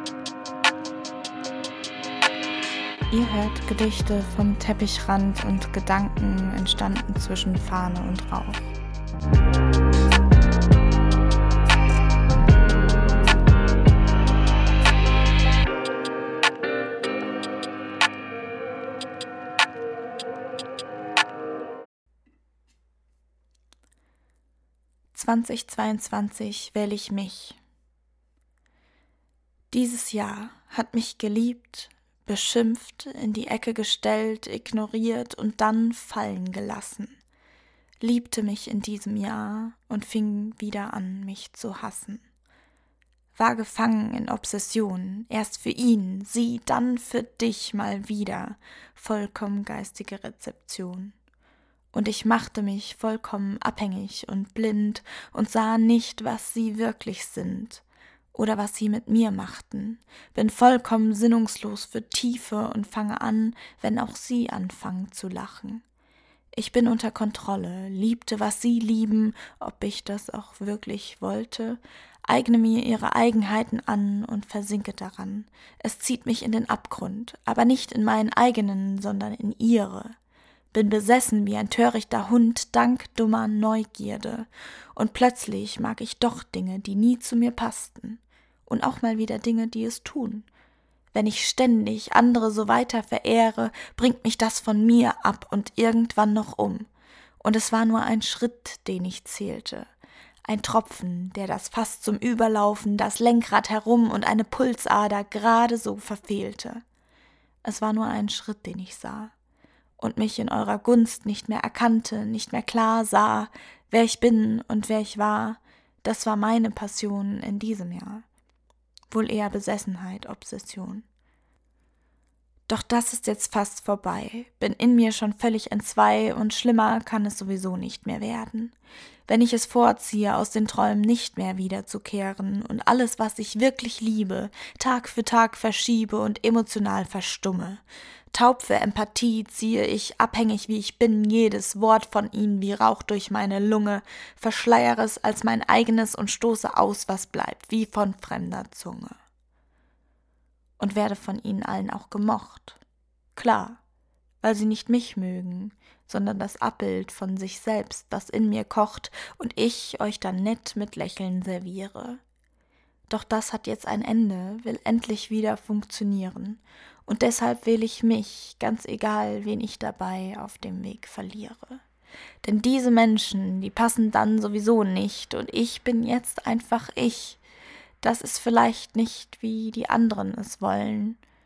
Ihr hört Gedichte vom Teppichrand und Gedanken entstanden zwischen Fahne und Rauch. 2022 wähle ich mich. Dieses Jahr hat mich geliebt, beschimpft, in die Ecke gestellt, ignoriert und dann fallen gelassen. Liebte mich in diesem Jahr und fing wieder an, mich zu hassen. War gefangen in Obsession, erst für ihn, sie, dann für dich mal wieder, vollkommen geistige Rezeption und ich machte mich vollkommen abhängig und blind und sah nicht, was sie wirklich sind oder was sie mit mir machten, bin vollkommen sinnungslos für Tiefe und fange an, wenn auch sie anfangen zu lachen. Ich bin unter Kontrolle, liebte, was sie lieben, ob ich das auch wirklich wollte, eigne mir ihre Eigenheiten an und versinke daran. Es zieht mich in den Abgrund, aber nicht in meinen eigenen, sondern in ihre bin besessen wie ein törichter Hund dank dummer Neugierde, und plötzlich mag ich doch Dinge, die nie zu mir passten, und auch mal wieder Dinge, die es tun. Wenn ich ständig andere so weiter verehre, bringt mich das von mir ab und irgendwann noch um. Und es war nur ein Schritt, den ich zählte. Ein Tropfen, der das Fass zum Überlaufen, das Lenkrad herum und eine Pulsader gerade so verfehlte. Es war nur ein Schritt, den ich sah und mich in eurer Gunst nicht mehr erkannte, nicht mehr klar sah, wer ich bin und wer ich war, das war meine Passion in diesem Jahr. Wohl eher Besessenheit, Obsession. Doch das ist jetzt fast vorbei, bin in mir schon völlig entzwei und schlimmer kann es sowieso nicht mehr werden. Wenn ich es vorziehe, aus den Träumen nicht mehr wiederzukehren und alles, was ich wirklich liebe, Tag für Tag verschiebe und emotional verstumme, Taub für Empathie ziehe ich, abhängig wie ich bin, jedes Wort von ihnen wie Rauch durch meine Lunge, verschleiere es als mein eigenes und stoße aus, was bleibt, wie von fremder Zunge. Und werde von ihnen allen auch gemocht. Klar, weil sie nicht mich mögen, sondern das Abbild von sich selbst, das in mir kocht und ich euch dann nett mit Lächeln serviere. Doch das hat jetzt ein Ende, will endlich wieder funktionieren. Und deshalb wähle ich mich, ganz egal, wen ich dabei auf dem Weg verliere. Denn diese Menschen, die passen dann sowieso nicht und ich bin jetzt einfach ich. Das ist vielleicht nicht, wie die anderen es wollen,